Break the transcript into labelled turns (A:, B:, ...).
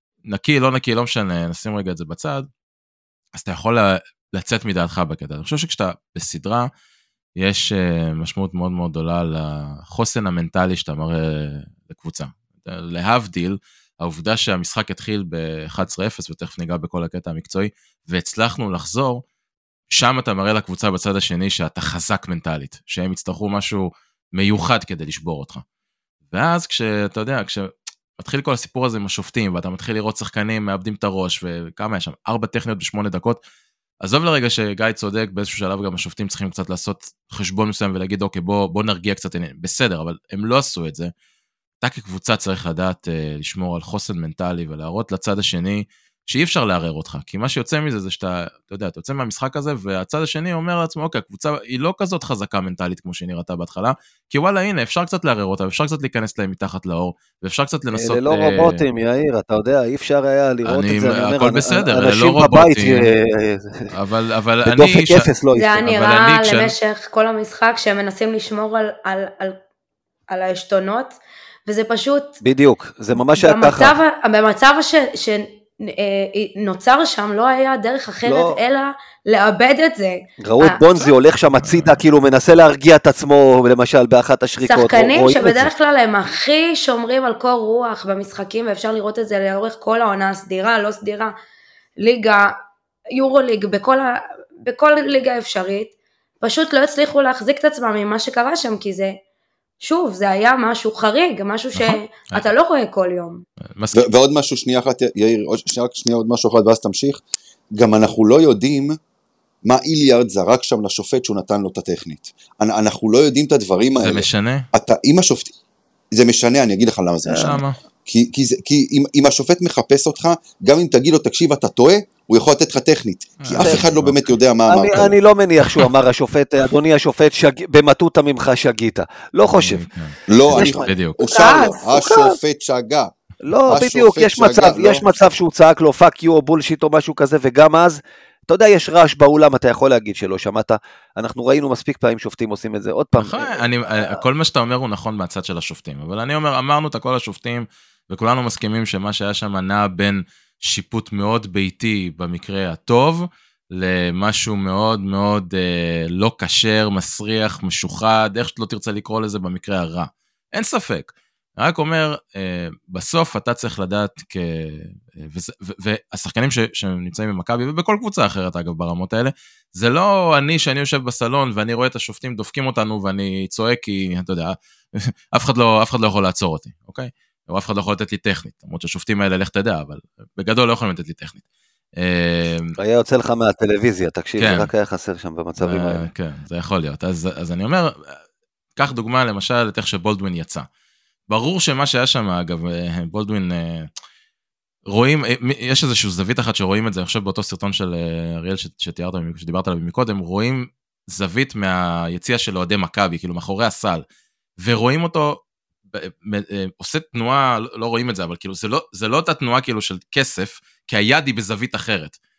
A: נקי, לא נקי, לא משנה, נשים רגע את זה בצד, אז אתה יכול לצאת מדעתך בקטע. אני חושב שכשאתה בסדרה, יש uh, משמעות מאוד מאוד גדולה לחוסן המנטלי שאתה מראה לקבוצה. להבדיל, העובדה שהמשחק התחיל ב-11-0, ותכף ניגע בכל הקטע המקצועי, והצלחנו לחזור, שם אתה מראה לקבוצה בצד השני שאתה חזק מנטלית, שהם יצטרכו משהו מיוחד כדי לשבור אותך. ואז כשאתה יודע, כשמתחיל כל הסיפור הזה עם השופטים, ואתה מתחיל לראות שחקנים מאבדים את הראש, וכמה יש שם? ארבע טכניות בשמונה דקות. עזוב לרגע שגיא צודק, באיזשהו שלב גם השופטים צריכים קצת לעשות חשבון מסוים ולהגיד, אוקיי, בוא, בוא נרגיע קצת בסדר, אבל הם לא עשו את זה. אתה כקבוצה צריך לדעת uh, לשמור על חוסן מנטלי ולהראות לצד השני שאי אפשר לערער אותך, כי מה שיוצא מזה זה שאתה, אתה יודע, אתה יוצא מהמשחק הזה, והצד השני אומר לעצמו, אוקיי, הקבוצה היא לא כזאת חזקה מנטלית כמו שהיא נראתה בהתחלה, כי וואלה, הנה, אפשר קצת לערער אותה, אפשר קצת להיכנס להם מתחת לאור, ואפשר קצת לנסות...
B: אלה לא אה, רובוטים, יאיר, אתה יודע, אי אפשר היה לראות
A: אני,
B: את זה,
A: אני אומר, הכל בסדר, אלה לא רובוטים, אבל, אבל אני...
B: בדופק אפס לא
C: זה היה. נראה למשך כל המשחק שהם מנסים לשמור על, על, על, על העשתונות, וזה פשוט...
B: בדיוק, זה ממש היה ככה.
C: במצב, במצב ש, שנוצר שם לא היה דרך אחרת
B: לא.
C: אלא לאבד את זה.
B: ראו את
C: אה,
B: בונזי הולך שם הצידה, כאילו מנסה להרגיע את עצמו, למשל, באחת השריקות.
C: שחקנים. שבדרך כלל הם הכי שומרים על קור רוח במשחקים ואפשר לראות את זה לאורך כל העונה הסדירה, לא סדירה, ליגה, יורו ליג, בכל, ה... בכל ליגה אפשרית, פשוט לא הצליחו להחזיק את עצמם ממה שקרה שם כי זה, שוב, זה היה משהו חריג, משהו
A: נכון.
C: שאתה לא רואה כל יום.
D: ועוד משהו, שנייה אחת, יאיר, רק שנייה עוד משהו אחד ואז תמשיך. גם אנחנו לא יודעים מה איליארד זרק שם לשופט שהוא נתן לו את הטכנית. אנ- אנחנו לא יודעים את הדברים
A: זה
D: האלה.
A: משנה?
D: אתה, אם השופט... זה משנה, אני אגיד לך למה זה משנה.
A: למה?
D: כי, כי, זה, כי אם, אם השופט מחפש אותך, גם אם תגיד לו, תקשיב, אתה טועה, הוא יכול לתת לך טכנית. כי
A: אה,
D: אף אחד לא
A: אוקיי.
D: באמת יודע מה
B: אני,
D: אמרת.
B: אני לא מניח שהוא אמר השופט, אדוני השופט. במטותא ממך שגית. לא חושב.
A: כן,
D: לא,
B: יש
D: אני...
B: מה-
A: בדיוק.
D: הוא שר לו, השופט שגה.
B: לא, בדיוק, יש מצב,
D: לא?
B: יש מצב שהוא צעק לו פאק יו או בולשיט או משהו כזה, וגם אז, אתה יודע, יש רעש באולם, אתה יכול להגיד שלא שמעת. אנחנו ראינו מספיק פעמים שופטים עושים את זה. עוד פעם,
A: נכון, אני, כל מה שאתה אומר הוא נכון מהצד של השופטים, אבל אני אומר, אמרנו את הכל השופטים, וכולנו מסכימים שמה שהיה שם נע בין שיפוט מאוד ביתי במקרה הטוב, למשהו מאוד מאוד אה, לא כשר, מסריח, משוחד, איך שלא תרצה לקרוא לזה במקרה הרע. אין ספק. רק אומר, אה, בסוף אתה צריך לדעת, כ... וזה, ו, והשחקנים ש, שנמצאים במכבי, ובכל קבוצה אחרת אגב ברמות האלה, זה לא אני שאני יושב בסלון ואני רואה את השופטים דופקים אותנו ואני צועק כי, אתה יודע, אף אחד לא, אף אחד לא יכול לעצור אותי, אוקיי? או אף אחד לא יכול לתת לי טכנית, למרות שהשופטים האלה, לך תדע, אבל בגדול לא יכולים לתת לי טכנית. אה,
B: היה יוצא לך מהטלוויזיה, תקשיב,
A: כן.
B: זה רק היה חסר שם במצבים
A: אה,
B: האלה.
A: כן, זה יכול להיות. אז, אז אני אומר, קח דוגמה למשל את איך שבולדווין יצא. ברור שמה שהיה שם, אגב, אה, בולדווין, אה, רואים, יש איזושהי זווית אחת שרואים את זה, אני חושב באותו סרטון של אריאל שתיארת, שדיברת עליו מקודם, רואים זווית מהיציע של אוהדי מכבי, כאילו מאחורי הסל, ורואים אותו עושה תנועה, לא- לא רואים את זה, אבל כאילו זה לא, זה לא אותה תנועה כאילו של כסף, כי היד היא בזווית אחרת.